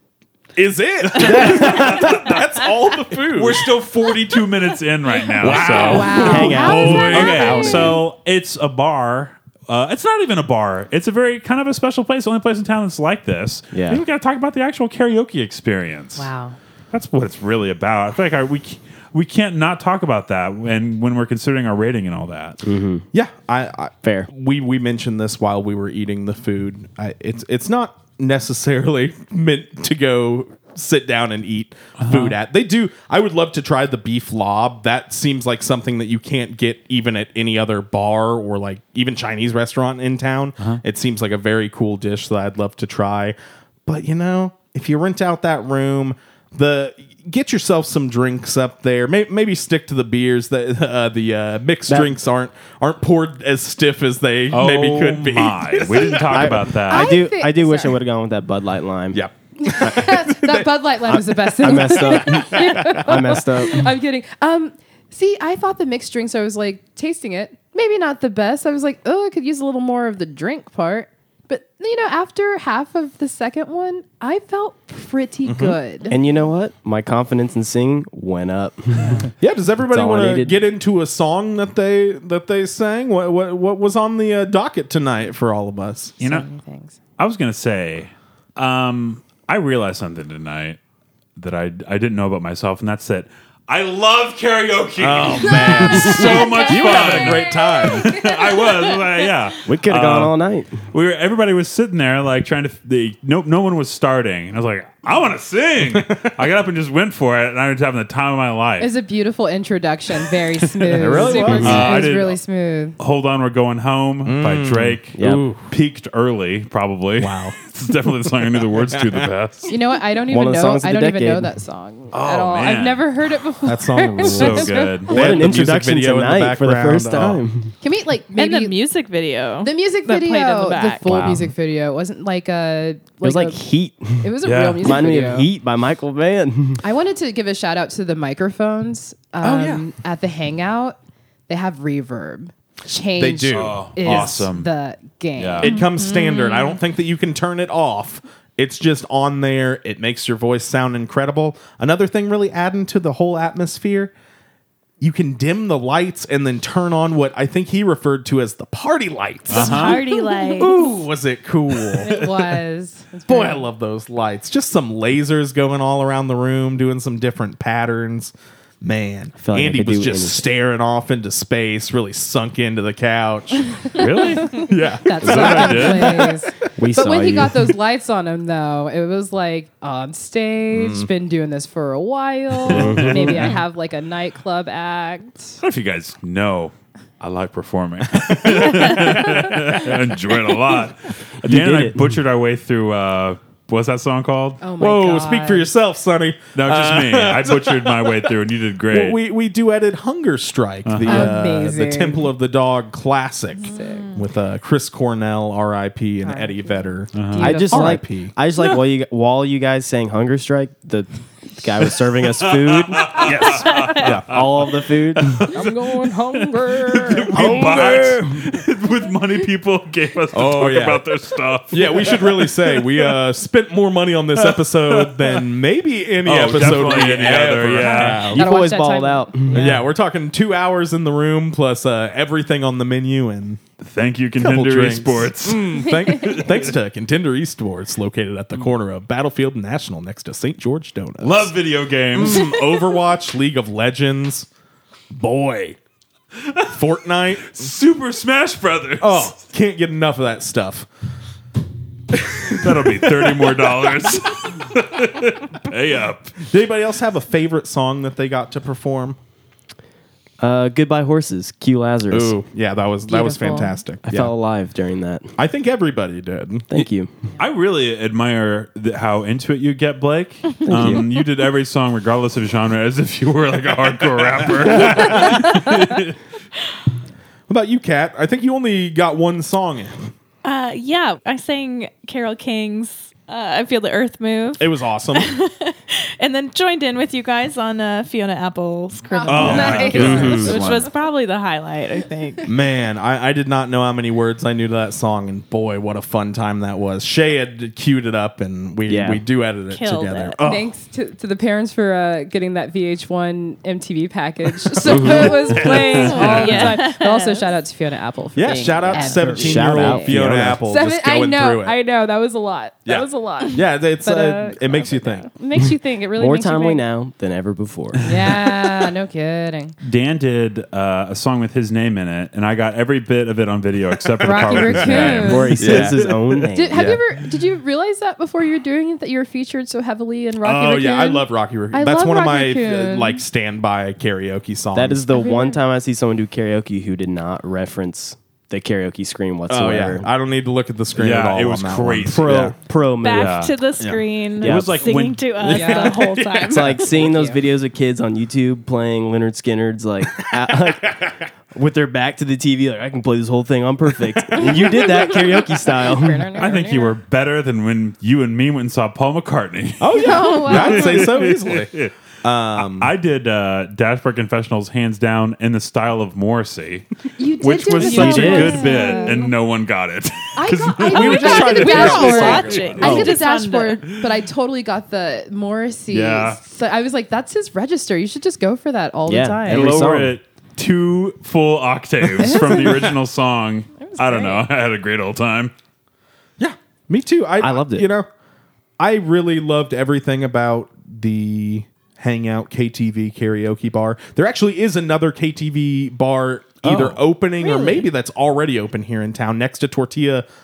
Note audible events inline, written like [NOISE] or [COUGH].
is it. That's, all the food. We're still 42 minutes in right now. Wow. So. Wow. Hang out. How does that Okay, happen? so it's a bar. Uh, it's not even a bar. It's a very kind of a special place. The only place in town that's like this. Yeah. we got to talk about the actual karaoke experience. Wow. that's what it's really about. I feel like I, we c- we can't not talk about that when when we're considering our rating and all that. yeah, I, I Fair. we we mentioned this while we were eating the food. I, it's it's not necessarily [LAUGHS] meant to go sit down and eat food at. They do. I would love to try the beef lob. That seems like something that you can't get even at any other bar or like even Chinese restaurant in town. It seems like a very cool dish that I'd love to try. But you know, if you rent out that room, the get yourself some drinks up there. Maybe, maybe stick to the beers. That [LAUGHS] uh, the uh, mixed That- drinks aren't aren't poured as stiff as they maybe could be. Oh My. We didn't talk about that. I, I do. think- I do wish I sorry. would have gone with that Bud Light lime. Yeah. that Bud Light line was the best I thing. messed up. I messed up. [LAUGHS] I'm kidding. Um, see, I thought the mixed drinks. I was like tasting it. Maybe not the best. I was like, oh, I could use a little more of the drink part. But you know, after half of the second one, I felt pretty good. And you know what? My confidence in singing went up. Yeah, does everybody all I want to needed. get into a song that they that they sang? What what, what was on the uh, docket tonight for all of us? you know, So many things. I was gonna say, um, I realized something tonight that I I didn't know about myself, and that's that I love karaoke. [LAUGHS] Oh man, so much You fun. had a great time. [LAUGHS] I was, uh, yeah. We could have gone Uh, all night. we were everybody was sitting there like trying to the no no one was starting and I was like I want to sing I got up and just went for it and I was having the time of my life It was a beautiful introduction. Very smooth. it really Super was. smooth. Uh, I it was did- really smooth. Hold on We're Going Home by Drake Yep. Ooh, peaked early probably wow [LAUGHS] it's definitely the song I knew the words to the best You know what? I don't One even of the know. songs of I the don't even know decade. that song at all. man. I've never heard it before. That [LAUGHS] song [LAUGHS] was so good What an the music introduction video in the tonight for the background. first Oh. time. Can we like And maybe the music video. the music that video, played in the the, back. full Wow. music video it wasn't like a. Like It was like a- Heat. it was a Yeah. real music Reminded me video. of Heat by Michael [LAUGHS] Mann. I wanted to give a shout out to the microphones um, at the Hangout. They have reverb. Change They do. is awesome. the game. Yeah. It comes standard. I don't think that you can turn it off. It's just on there. It makes your voice sound incredible. Another thing really adding to the whole atmosphere, you can dim the lights and then turn on what I think he referred to as the party lights. Uh-huh. party [LAUGHS] light. Ooh, was it [LAUGHS] cool. It was. It's Boy, very- I love those lights. Just some lasers going all around the room, doing some different patterns. Man, like I Andy could was do just anything. staring off into space, really sunk into the couch. really yeah. That's what that what I plays. We But saw when he you. got those lights on him, though, it was like on stage, been doing this for a while. Maybe I have like a nightclub I act. don't know if you guys know I like performing [LAUGHS] I enjoy it a lot Dan and did I it. butchered our way through uh what's that song called Oh my Whoa, God. speak for yourself, Sonny. no just me I butchered my way through and you did great Uh, We we duetted Hunger Strike, the uh, the Amazing. Temple of the Dog classic, with uh, Chris Cornell, R.I.P., and Eddie Vedder. Uh-huh. I just Beautiful. like. RIP. I just like while you while you guys sang "Hunger Strike," the guy was serving us [LAUGHS] food. [LAUGHS] yes all of the food. I'm going hungry. Oh, we boxed [LAUGHS] with money people gave us to Oh, talk yeah. about their stuff. Yeah, we should really say we uh, spent more money on this episode than maybe any Oh, episode definitely we any ever other, yeah. have. You've watch always that balled time. out. Yeah, we're talking two hours in the room plus uh, everything on the menu and Thank you, couple Contender drinks. Esports. Mm, thank- thanks to Contender Eastwards, located at the corner of Battlefield National next to St. George Donuts. Love video games. Mm, Overwatch, League of Legends, boy, Fortnite. Super Smash Brothers. Oh, can't get enough of that stuff. That'll be 30 more dollars. [LAUGHS] Pay up. Did anybody else have a favorite song that they got to perform? Uh, Goodbye horses. Q Lazarus. Ooh, yeah, that was that was Beautiful. fantastic. I yeah. fell alive during that. I think everybody did. Thank you. I really admire th- how into it you get, Blake. Um, you. did every song, regardless of genre, as if you were like a hardcore rapper. How about you, Kat? I think you only got one song in. Uh, yeah, I sang Carol King's uh, I Feel the Earth Move, It was [LAUGHS] awesome. and then joined in with you guys on uh, Fiona Apple's Criminal, Oh, Nice. my Mm-hmm. God. which uh, was probably the highlight, I think. Man, I, I did not know how many words I knew to that song, and boy, what a fun time that was. Shay had queued it up, and we Yeah. we duetted it Killed together. it. Oh, Thanks to, to the parents for uh, getting that VH1 [LAUGHS] MTV package. so it was playing all Yeah. the time. But also shout out to Fiona Apple. For yeah! being Shout out ever. to seventeen Shout year out old Fiona Fiona. Apple Seven- just I going know. through it. I know. That was a lot. Yeah. That was a lot. yeah, it's But, uh, uh, it makes you think. Makes you think. It really More makes you timely think. now than ever [LAUGHS] before. Yeah, [LAUGHS] no kidding. Dan did uh, a song with his name in it, and I got every bit of it on video except for the part Rocky with his Raccoon. name. Where he says Yeah. his own name. Did, have Yeah. you ever? Did you realize that before you were doing it that you were featured so heavily in Rocky? oh yeah, I Raccoon? love Rocky Raccoon. I That's love one of Rocky my uh, Raccoon. like standby karaoke songs. That is the one time I see someone do karaoke who did not reference the karaoke screen Oh whatsoever. yeah, I don't need to look at the screen at Yeah, all. it was on that one. crazy. [LAUGHS] pro pro move. Back to the screen, It was like singing when- to us Yeah. the [LAUGHS] whole time. It's like seeing those videos of kids on YouTube playing Leonard [LAUGHS] Skinner's like, at- like, with their back to the TV, like I can play this whole thing. I'm perfect. And you did that karaoke style. I think you were better than when you and me went and saw Paul McCartney. Oh yeah, [LAUGHS] Yeah, I'd say [LAUGHS] so easily. Um, I did uh, Dashboard Confessionals hands down in the style of Morrissey, [LAUGHS] You [LAUGHS] did which do was the such a You did. good bit, and no one got it. I [LAUGHS] 'Cause got- I we got were it. just trying to We figure were out all what song. Oh. watching. I did the Just on the- dashboard, but I totally got the Morrissey. Yeah. So I was like, that's his register. You should just go for that all Yeah. the time. and Every lower song. it two full [LAUGHS] octaves from the original song. I don't great. know. [LAUGHS] I had a great old time. Yeah, me too. I, I loved it. You know, I really loved everything about the Hangout KTV karaoke bar. There actually is another KTV bar either Oh, opening or maybe that's already open here in town next to Tortilla